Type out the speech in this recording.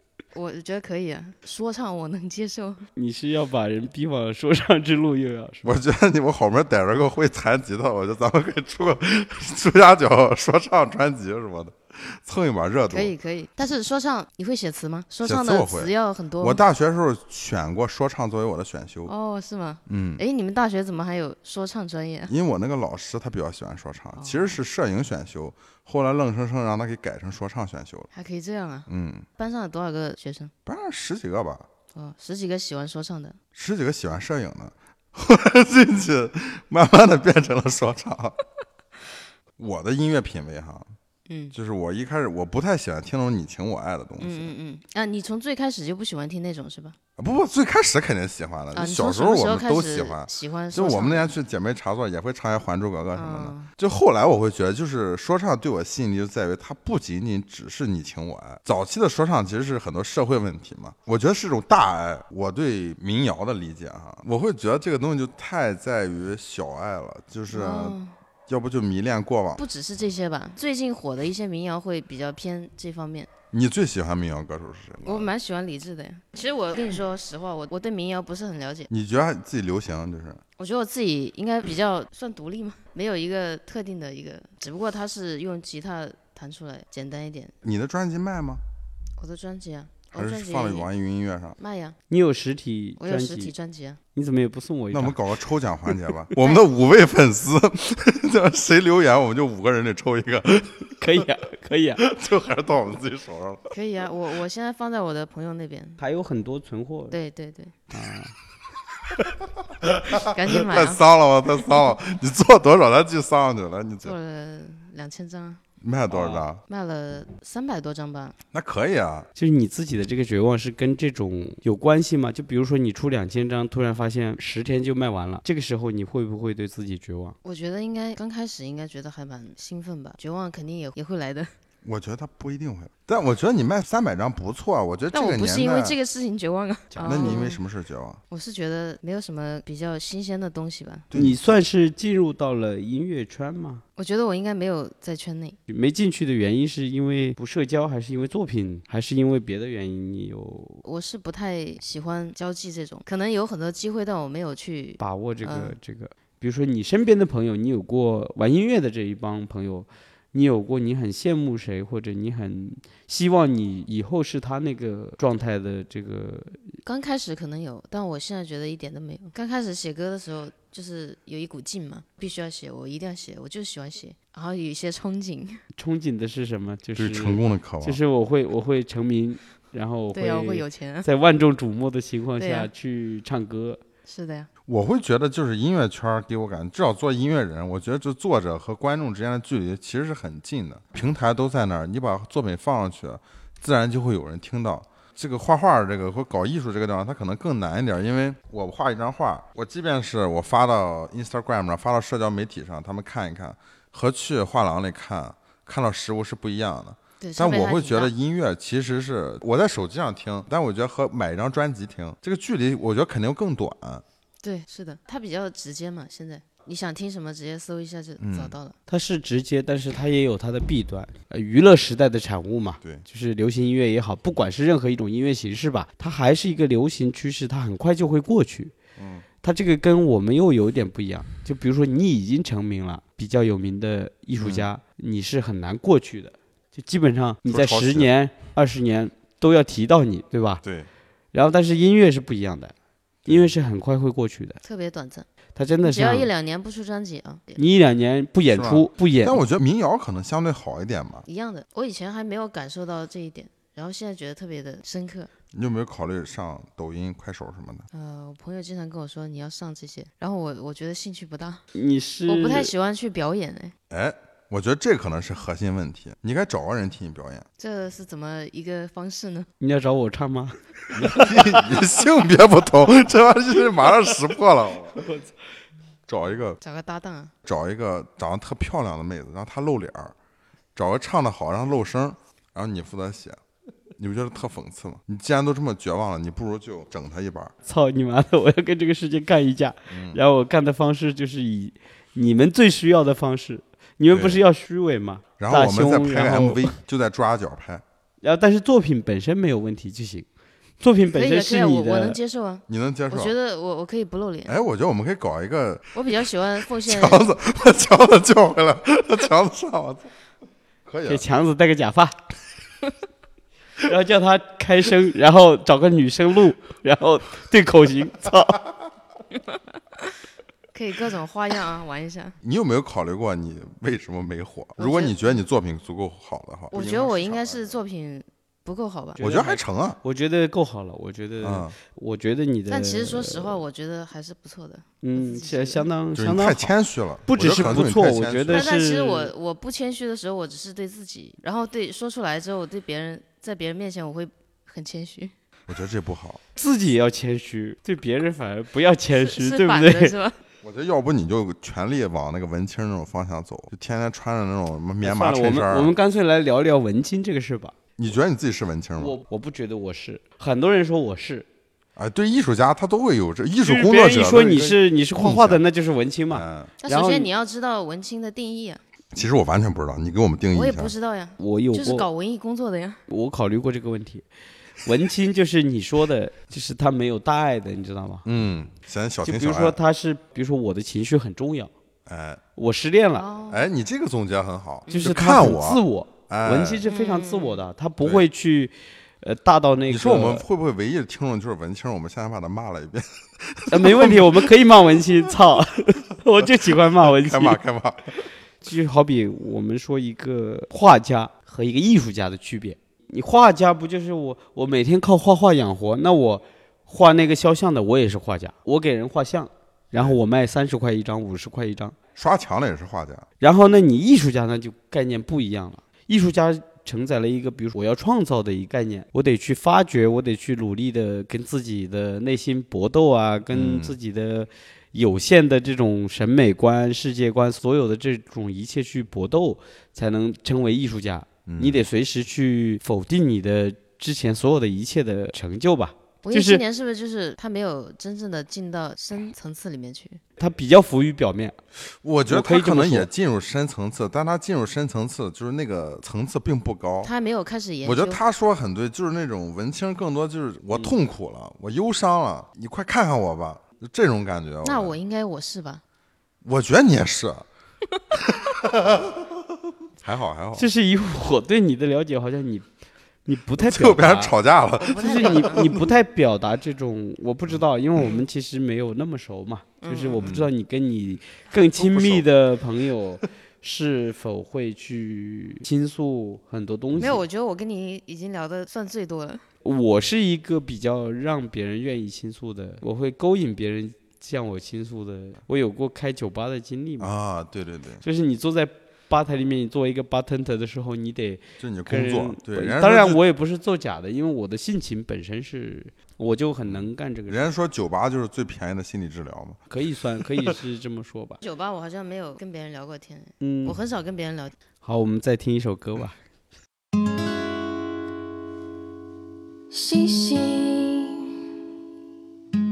我觉得可以啊，说唱我能 接受。你是要把人逼往说唱之路，又要我觉得你我好不容易逮着个会弹吉他，我觉得咱们可以出个朱家角说唱专辑什么的。蹭一把热度可。以可以。但是说唱你会写词吗？说写唱词我的会词要很多吗。我大学时候选过说唱作为我的选修，哦，是吗？嗯，哎，你们大学怎么还有说唱专业啊？因为我那个老师他比较喜欢说哦唱，其实是摄影选修，后来愣生生让他给改成说唱选修了。还可以这样啊？嗯，班上有多少个学生？班上十几个吧，哦，十几个喜欢说唱的。十几个喜欢摄影的， 后来进去慢慢的变成了说唱。我的音乐品味哈，嗯就是我一开始我不太喜欢听那种你情我爱的东嗯西。嗯嗯。啊，你从最开始就不喜欢听那种是吧？啊不不，最开始肯定喜欢的，嗯啊，你呃小从时什候么我时候们开都始喜欢。喜欢就说我们唱那天去姐妹茶座也会唱一些《还珠格格》什么的。嗯就后来我会觉得，就是说唱对我吸引力就在于它不仅仅只是你情我爱。早期的说唱其实是很多社会问题嘛，我觉得是一种大爱。我对民谣的理解哈，我会觉得这个东西就太在于小爱了，就是、啊哦要不就迷恋过往。不只是这些吧，最近火的一些民谣会比较偏这方面。你最喜欢民谣歌手是谁？我蛮喜欢李志的呀。其实我跟你说实话，我我对民谣不是很了解。你觉得自己流行就是我觉得我自己应该比较算独立吗？没有一个特定的一个，只不过他是用吉他弹出来，简单一点。你的专辑卖吗？我的专辑啊，我还的专是辑放在也网易云音乐上？卖呀，你有实体我有专实体辑，专辑啊。你怎么也不送我一那我们张？搞个抽奖环节 吧，我们的五位粉丝， 谁留言我们就五个人里抽一个， 可以 啊，可以啊，就还是到我们自己手上了。可以啊，我我现在放在我的朋友那边。还有很多存货。对对对，啊 赶紧买 太啊！丧了吧，太丧了！你做多少，他就上去了。你做这了两千张啊，卖多少张？卖了三百多张吧。那可以啊，就是你自己的这个绝望是跟这种有关系吗？就比如说你出两千张，突然发现十天就卖完了，这个时候你会不会对自己绝望？我觉得应该刚开始应该觉得还蛮兴奋吧，绝望肯定也也 会来的。我觉得他不一定会，但我觉得你卖三百张不错啊。我觉得这但我个不是因年为代，这个事情绝望啊，那你因为哦什么事绝啊望？我是觉得没有什么比较新鲜的东西吧。对你算是进入到了音乐圈吗？我觉得我应该没有在圈内，没进去的原因是因为不社交，还是因为作品，还是因为别的原因？你有我是不太喜欢交际这种，可能有很多机会，但我没有去。把握这个、嗯这个？比如说你身边的朋友，你有过玩音乐的这一帮朋友，你有过你很羡慕谁，或者你很希望你以后是他那个状态的这个刚开始可能有，但我现在觉得一点都没有。刚开始写歌的时候，就是有一股劲嘛，必须要写，我一定要写，我就喜欢写，然后有一些憧憬。憧憬的是什么？就是对成功的渴就望。是我会我会成名，然后我对呀、我会有钱啊，在万众瞩目的情况对啊下呀去唱歌。是的呀。我会觉得，就是音乐圈儿给我感觉，至少做音乐人，我觉得这作者和观众之间的距离其实是很近的，平台都在那儿，你把作品放上去，自然就会有人听到。这个画画这个或搞艺术这个地方，它可能更难一点，因为我画一张画，我即便是我发到 Instagram 上，发到社交媒体上，他们看一看，和去画廊里看看到实物是不一样的。对，差但别我还会挺觉得大音乐其实是我在手机上听，但我觉得和买一张专辑听这个距离，我觉得肯定更短。对，是的，它比较直接嘛。现在你想听什么，直接搜一下就嗯找到了。它是直接，但是它也有它的弊端。呃，娱乐时代的产物嘛，对就是流行音乐也好，不管是任何一种音乐形式吧，它还是一个流行趋势，它很快就会过去。嗯，它这个跟我们又有点不一样。就比如说，你已经成名了，比较有名的艺术家，你是很难过去的。就基本上你说在嗯抄十袭年、二十年都要提到你，对吧？对，然后但是音乐是不一样的，音乐是很快会过去的，特别短暂，它真的只是要一两年不出专辑啊，也你一两年不演是出不演，但我觉得民谣可能相对好一点吧。一样的。我以前还没有感受到这一点，然后现在觉得特别的深刻。你有没有考虑上抖音、快手什么的？呃，我朋友经常跟我说你要上这些，然后我我觉得兴趣不大，你是我不太喜欢去表演哎，哎，我觉得这可能是核心问题。你该找个人替你表演。 这是怎么一个方式呢？你要找我唱吗？ 你你性别不同，这玩意儿马上识破了。 找一个找个搭档啊，找一个长得特漂亮的妹子，让她露脸儿；找个唱得好，让她露声儿，然后你负责写。你不觉得特讽刺吗？你既然都这么绝望了，你不如就整她一把儿。操你妈的！我要跟这个世界干一架，嗯然后我干的方式就是以你们最需要的方式，你们不对是要虚伪吗？然后大我们再胸拍个然后 MV，就在抓脚拍。然后但是作品本身没有问题就行，作品可本以啊身可以是啊，我你我能的。接受啊，你能接受我？觉得我我可以不露 脸，哎，我觉得我们可以搞一个 我比较喜欢奉献强子，把强子叫回来，把强子上我操！可以给啊，强子戴个假发，然后叫他开声，然后找个女生录，然后对口型，操，可以各种花样啊玩一下。你有没有考虑过你为什么没火？我如果觉得你觉得你作品足够好的话，我不觉得我应该市是作品不够好 场吧，的，我觉得还成啊，我觉得够好了，我觉得，嗯，我觉得你的，但其实说实话，我觉得还是不错的。嗯，相相当就是相你当太好。谦虚了，不只我觉得可是能不你错太谦我觉虚得了但但其是实我我不谦虚的时候，我只是对自己，然后对说出来之后，我对别人在别人面前我会很谦虚，我觉得这不好。自己也要谦虚，对别人反而不要 谦虚，对是不反的对？是 吧？我觉得要不你就全力往那个文青那种方向走，就天天穿着那种什么 棉麻哎算了，衬我衫们儿啊我们干脆来聊聊文青这个事吧。你觉得你自己是文青吗？我我不觉得我是，很多人说我是，哎，对，艺术家他都会有这艺术就是工别作人者一都说有一你个是你是画印画的，象那就是文青嘛。嗯，但然首后先你你要知道文青的定义啊，其实我完全不知道，你给我们定义我也一下不。知道呀，我有就是过搞文艺工作的呀。我考虑过这个问题，文青就是你说的，就是他没有大爱的，你知道吗？嗯，显小就情比小如说爱。他是，比如说我的情绪很重要，哎我失恋了，哦，哎，你这个总结很好，就是是看他很自我。我，哎文青是非常自嗯我的，他不对会去，呃，大到那个。你说我们会不会唯一的听众就是文青？我们现在把他骂了一遍， 呃没问题，我们可以骂文青，操， 我就喜欢骂文开青。 骂开骂。就好比我们说一个画家和一个艺术家的区别，你画家不就是我我每天靠画画养活，那我画那个肖像的我也是画家，我给人画像，然后我卖三十块一张，五十块一张，刷墙的也是画家，然后呢，你艺术家呢就概念不一样了，艺术家。承载了一个，比如说我要创造的一个概念，我得去发掘，我得去努力的跟自己的内心搏斗啊，跟嗯自己的有限的这种审美观、世界观，所有的这种一切去搏斗，才能称为艺术家。你得随时去否定你的之前所有的一切的成就吧。文艺就是青年是不是就是他没有真正的进到深层次里面去？他比较浮于表面，我觉得我可他以这可么能也说进入深层次，但他进入深层次就是那个层次并不哦高。他还没有开始研究。我觉得他说很对，就是那种文青，更多就是我痛苦嗯了，我忧伤了，你快看看我吧，就这种感觉。那觉得我应该我是 吧？我觉得你也是，还好还好，就是以我对你的了解，好像你你不太最后表被人达，吵架了。我不就太是懂 你你不太表达这种，我不知道，因为我们其实没有那么熟嘛，就是我不嗯知道你跟你更亲密的朋友是否会去倾诉很多东西。没有，我觉得我跟你已经聊的算最多了。。我是一个比较让别人愿意倾诉的，我会勾引别人向我倾诉的。我有过开酒吧的经历嘛，啊，对对对， 就是你坐在吧台里面，你作为一个 bartender 的时候，你得就是你的跟工作人，对，不人家说当然就我也不是作假的，因为我的性情本身是，我就很能干这个事，人家说酒吧就是最便宜的心理治疗嘛，可以算 可以是这么说吧 酒吧我好像没有跟别人聊过天，嗯我，很少跟别人聊。好，我们再听一首歌吧。星星